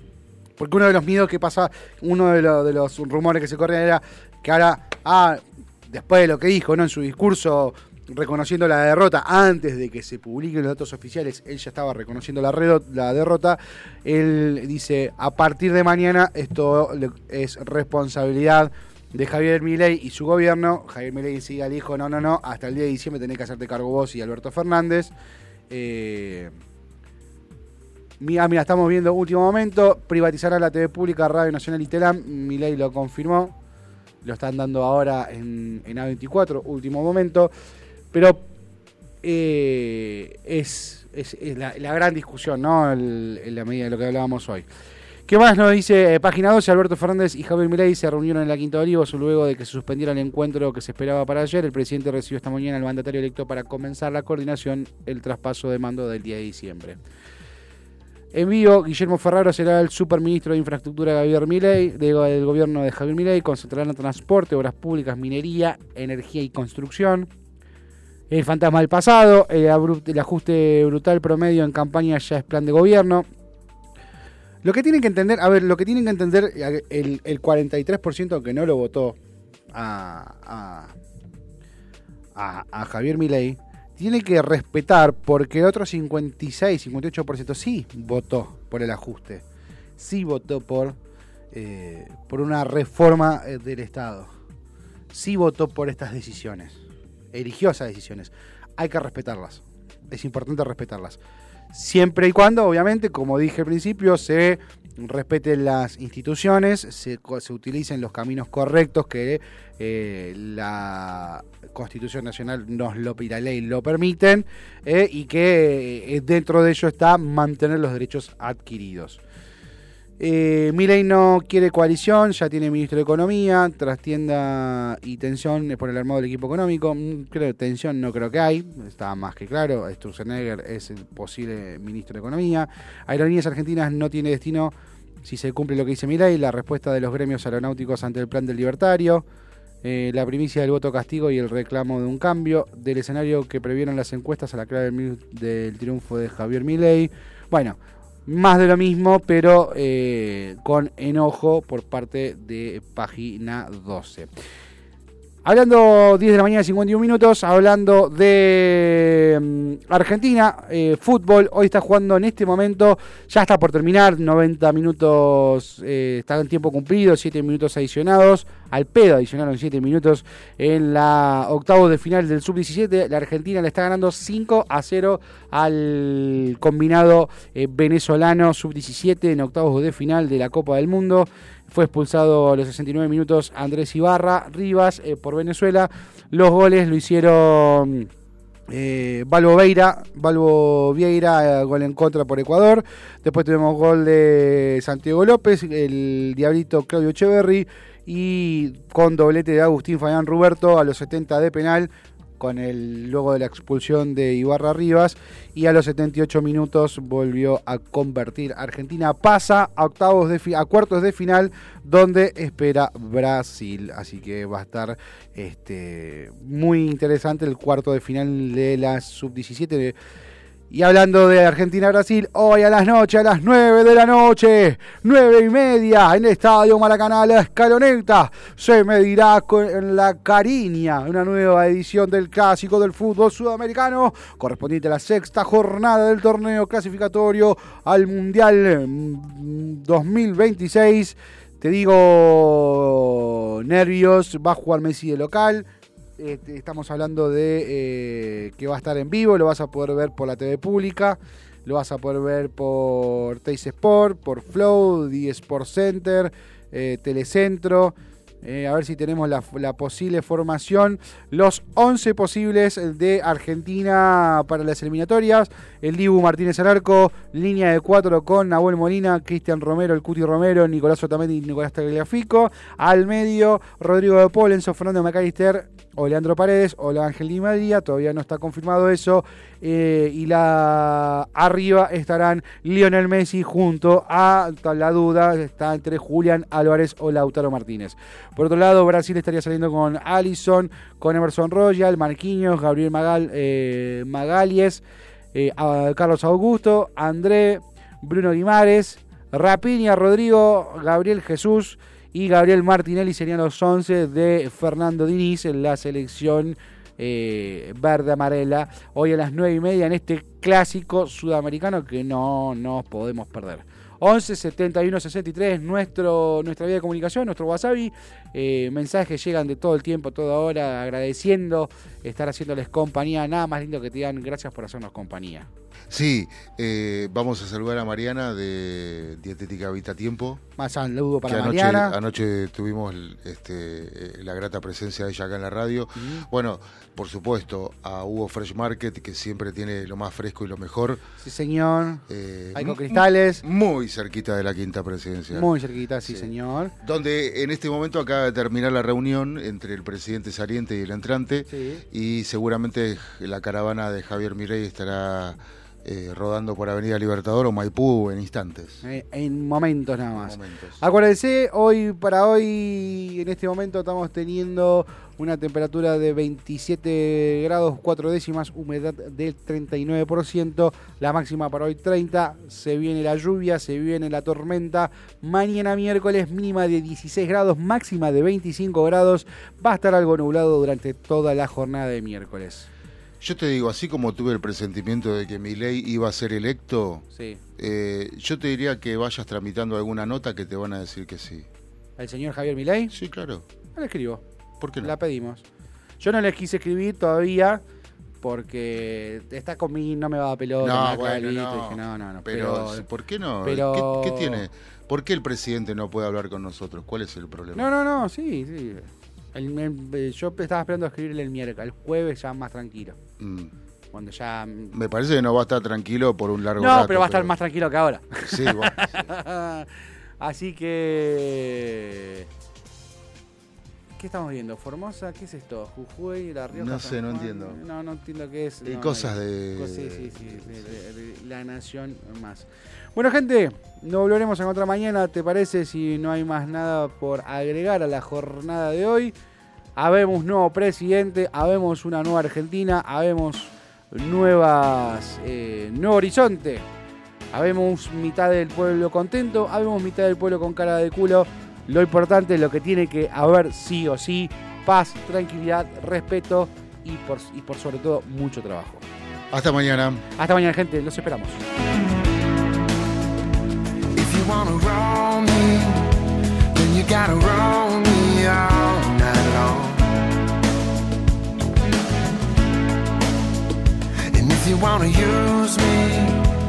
Porque uno de los miedos que pasa, uno de, lo- de los rumores que se corrían era que ahora, ah, después de lo que dijo ¿no? en su discurso reconociendo la derrota, antes de que se publiquen los datos oficiales, él ya estaba reconociendo la, la derrota. Él dice, a partir de mañana esto es responsabilidad de Javier Milei y su gobierno. Javier Milei enseguida le dijo, no, no, no, hasta el día de diciembre tenés que hacerte cargo vos y Alberto Fernández. Eh, Mira, mira, estamos viendo último momento. Privatizará la TV pública, Radio Nacional y Telam. Milei lo confirmó. Lo están dando ahora en, en A24, último momento. Pero eh, es, es- la, gran discusión, ¿no? En la medida de lo que hablábamos hoy. ¿Qué más nos dice eh, Página 12? Alberto Fernández y Javier Milei se reunieron en la Quinta de Olivos luego de que se suspendiera el encuentro que se esperaba para ayer. El presidente recibió esta mañana al mandatario electo para comenzar la coordinación, el traspaso de mando del día de diciembre. En vivo, Guillermo Ferraro será el superministro de Infraestructura de Javier Milei, de- del gobierno de Javier Milei, concentrará en transporte, obras públicas, minería, energía y construcción. El fantasma del pasado, el ajuste brutal promedio en campaña ya es plan de gobierno. Lo que tienen que entender, a ver, lo que tienen que entender eh, el, el 43% que no lo votó a, Javier Milei, tiene que respetar porque el otro 56, 58% sí votó por el ajuste, sí votó por, eh, por una reforma eh, del Estado, sí votó por estas decisiones, eligió esas decisiones. Hay que respetarlas, es importante respetarlas. Siempre y cuando, obviamente, como dije al principio, se respeten las instituciones, se, se utilicen los caminos correctos que eh, la Constitución Nacional nos lo y la ley lo permiten eh, y que eh, dentro de ello está mantener los derechos adquiridos. Eh, Milei no quiere coalición, ya tiene ministro de Economía, trastienda y tensión por el armado del equipo económico. Mm, Creo tensión no creo que hay, está más que claro. Sturzenegger es el posible ministro de Economía. Aerolíneas Argentinas no tiene destino si se cumple lo que dice Milei, la respuesta de los gremios aeronáuticos ante el plan del libertario. eh, la primicia del voto castigo y el reclamo de un cambio del escenario que previeron las encuestas a la clave del triunfo de Javier Milei. Bueno, más de lo mismo, pero eh, con enojo por parte de página 12. Hablando 10 de la mañana, 51 minutos, hablando de mm, Argentina, eh, fútbol, hoy está jugando en este momento, ya está por terminar, 90 minutos, eh, está en tiempo cumplido, 7 minutos adicionados, al pedo adicionaron 7 minutos en la octavo de final del sub-17, la Argentina le está ganando 5 a 0 al combinado eh, venezolano sub-17 en octavos de final de la Copa del Mundo. Fue expulsado a los 69 minutos Andrés Ibarra Rivas eh, por Venezuela. Los goles lo hicieron eh, Balbo Vieira, eh, gol en contra por Ecuador. Después tuvimos gol de Santiago López, el Diablito Claudio Echeverry y con doblete de Agustín Fabián Ruberto a los 70 de penal con el luego de la expulsión de Ibarra Rivas y a los 78 minutos volvió a convertir. Argentina pasa a octavos de a cuartos de final donde espera Brasil, así que va a estar este muy interesante el cuarto de final de la sub 17 y hablando de Argentina-Brasil, hoy a las noches, a las 9 de la noche, 9 y media, en el Estadio Maracaná, la Escaloneta, se medirá con la Cariña, una nueva edición del Clásico del Fútbol Sudamericano, correspondiente a la sexta jornada del torneo clasificatorio al Mundial mm, 2026. Te digo, nervios, va a jugar Messi de local, este, estamos hablando de eh, que va a estar en vivo, lo vas a poder ver por la TV pública, lo vas a poder ver por Teis Sport, por Flow, The Sport Center, eh, Telecentro. Eh, a ver si tenemos la, posible formación. Los 11 posibles de Argentina para las eliminatorias. El Dibu Martínez Alarco, línea de 4 con Nahuel Molina, Cristian Romero, el Cuti Romero, Nicolás Otamendi y Nicolás Tagliafico. Al medio, Rodrigo de Paul, Fernando McAllister o Leandro Paredes o la Ángel Di María. Todavía no está confirmado eso. Eh, y la arriba estarán Lionel Messi junto a la duda está entre Julián Álvarez o Lautaro Martínez. Por otro lado, Brasil estaría saliendo con Allison, con Emerson Royal, Marquinhos, Gabriel Magal, eh, Magalies, eh, Carlos Augusto, André, Bruno Guimares, Rapiña, Rodrigo, Gabriel Jesús y Gabriel Martinelli serían los 11 de Fernando Diniz en la selección eh, verde-amarela. Hoy a las 9 y media en este clásico sudamericano que no nos podemos perder. 11 71 63, nuestro, nuestra vía de comunicación, nuestro WhatsApp. Eh, mensajes llegan de todo el tiempo, toda hora, agradeciendo estar haciéndoles compañía. Nada más lindo que te digan gracias por hacernos compañía. Sí, eh, vamos a saludar a Mariana de Dietética Vita Tiempo. Más saludo que para anoche, Mariana. anoche tuvimos este, eh, la grata presencia de ella acá en la radio. Bueno, por supuesto, a Hugo Fresh Market, que siempre tiene lo más fresco y lo mejor. Sí, señor. eh, Hay con cristales. Muy cerquita de la quinta presidencia. Muy cerquita, sí, Sí. señor. Donde en este momento acaba de terminar la reunión entre el presidente saliente y el entrante. Sí. Y seguramente la caravana de Javier Mirey estará eh, rodando por Avenida Libertador o Maipú en instantes. Eh, en momentos nada más. Momentos. Acuérdense, hoy para hoy, en este momento estamos teniendo una temperatura de 27 grados 4 décimas, humedad del 39%, la máxima para hoy 30, se viene la lluvia, se viene la tormenta, mañana miércoles mínima de 16 grados, máxima de 25 grados, va a estar algo nublado durante toda la jornada de miércoles. Yo te digo, así como tuve el presentimiento de que mi ley iba a ser electo, Sí, eh, yo te diría que vayas tramitando alguna nota que te van a decir que sí. el señor Javier Milei, Sí, claro. no le escribo. ¿Por qué no? La pedimos. Yo no les quise escribir todavía porque está conmigo, no me va a pelota. No, me bueno, no. dije, no, no, no. Pero, Pero, ¿por qué no? pero- ¿Qué, qué tiene? ¿Por qué el presidente no puede hablar con nosotros? ¿Cuál es el problema? no, no, no, sí, sí. El- el- yo estaba esperando escribirle el miércoles, el jueves ya más tranquilo. Mm. Cuando ya. Me parece que no va a estar tranquilo por un largo No, rato. pero va a estar más tranquilo que ahora. Sí, bueno, sí. Así que. ¿Qué estamos viendo? ¿Formosa? ¿Qué es esto? ¿Jujuy? ¿La Rioja? No sé, no entiendo. No, no entiendo qué es. Y no, cosas no. de... Sí, sí, sí, de, de- de la nación más. Bueno, gente, nos volveremos a encontrar mañana, ¿te parece? Si no hay más nada por agregar a la jornada de hoy. Habemos nuevo presidente, habemos una nueva Argentina, habemos nuevas, eh, nuevo horizonte. Habemos mitad del pueblo contento, habemos mitad del pueblo con cara de culo. Lo importante es lo que tiene que haber sí o sí, paz, tranquilidad, respeto y por, y por sobre todo mucho trabajo. Hasta mañana. Hasta mañana, gente. Los esperamos. Wanna roll me, then you gotta roll me all night long. And if you wanna use me,